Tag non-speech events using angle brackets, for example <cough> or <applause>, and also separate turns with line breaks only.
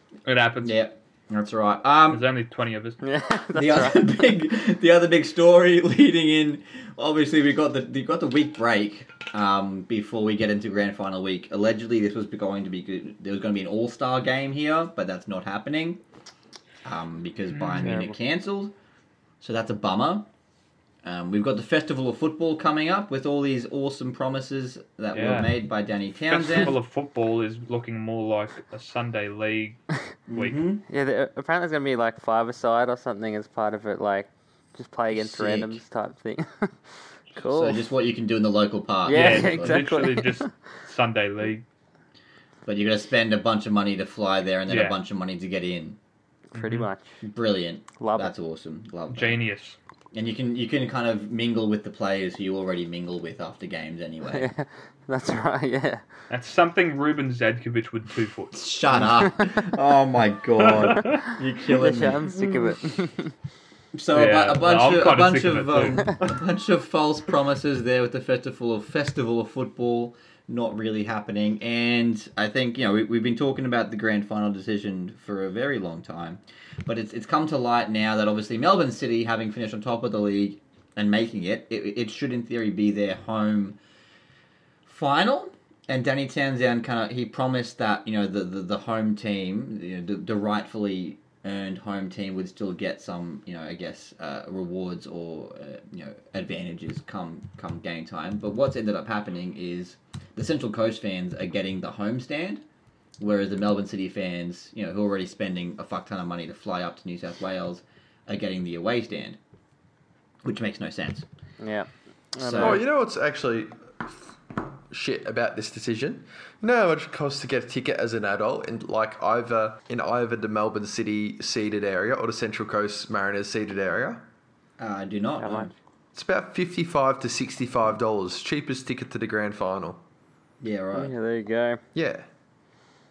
It happens.
Yep. That's right. Um,
There's only 20 of us.
do. <laughs> Yeah, that's
the other
right.
big, the other big story <laughs> leading in. Obviously, we got the we got the week break um, before we get into grand final week. Allegedly, this was going to be good. There was going to be an all star game here, but that's not happening um, because
Hmm,
Bayern Munich
terrible.
cancelled. So that's a bummer. Um, we've got the Festival of Football coming up with all these awesome promises that
Yeah.
were made by Danny Townsend.
Festival of Football is looking more like a Sunday league week.
Mhm.
Yeah, there, apparently there's going to be like five aside or something as part of it, like just play against
Sick.
randoms type thing. <laughs> cool.
So just what you can do in the local park.
Yeah, <laughs>
it's
basically.
exactly.
Literally just Sunday league.
But you're going to spend a bunch of money to fly there and then a
Yeah.
bunch of money to get in.
Pretty much.
Brilliant.
Love
Mm-hmm. That's
it.
awesome. Love that.
Genius.
And you can you can kind of mingle with the players who you already mingle with after games
<laughs>
anyway.
Yeah, that's right, yeah.
That's something Ruben Zadkovic would do for us.
Shut
<laughs>
up. oh my god.
<laughs>
You're killing
Literally,
me.
I'm sick of it.
<laughs>
<laughs>
So a bu-
Yeah,
a, bunch
I'm
of a
kinda
bunch
sick of
of, um,
it
a bunch of false promises there with the festival of festival of football not really happening. And I think you know we, we've been talking about the grand final decision for a very long time, but it's it's come to light now that obviously Melbourne City, having finished on top of the league and making it, it, it should in theory be their home final. And Danny Townsend kind of he promised that you know the the, the home team, you know, the, the rightfully earned home team would still get some you know I guess uh, rewards or uh, you know advantages come come game time. But what's ended up happening is the Central Coast fans are getting the home stand, whereas the Melbourne City fans, you know, who are already spending a fuck ton of money to fly up to New South Wales, are getting the away stand, which makes no sense.
yeah. I
So-
know.
Oh, you know what's actually shit about this decision? You know how much it costs to get a ticket as an adult in like either in either the Melbourne City seated area or the Central Coast Mariners seated area?
Uh, I do not.
How
know.
much?
It's about fifty-five to sixty-five dollars, cheapest ticket to the grand final.
Yeah,
Yeah,
right.
there you go.
Yeah.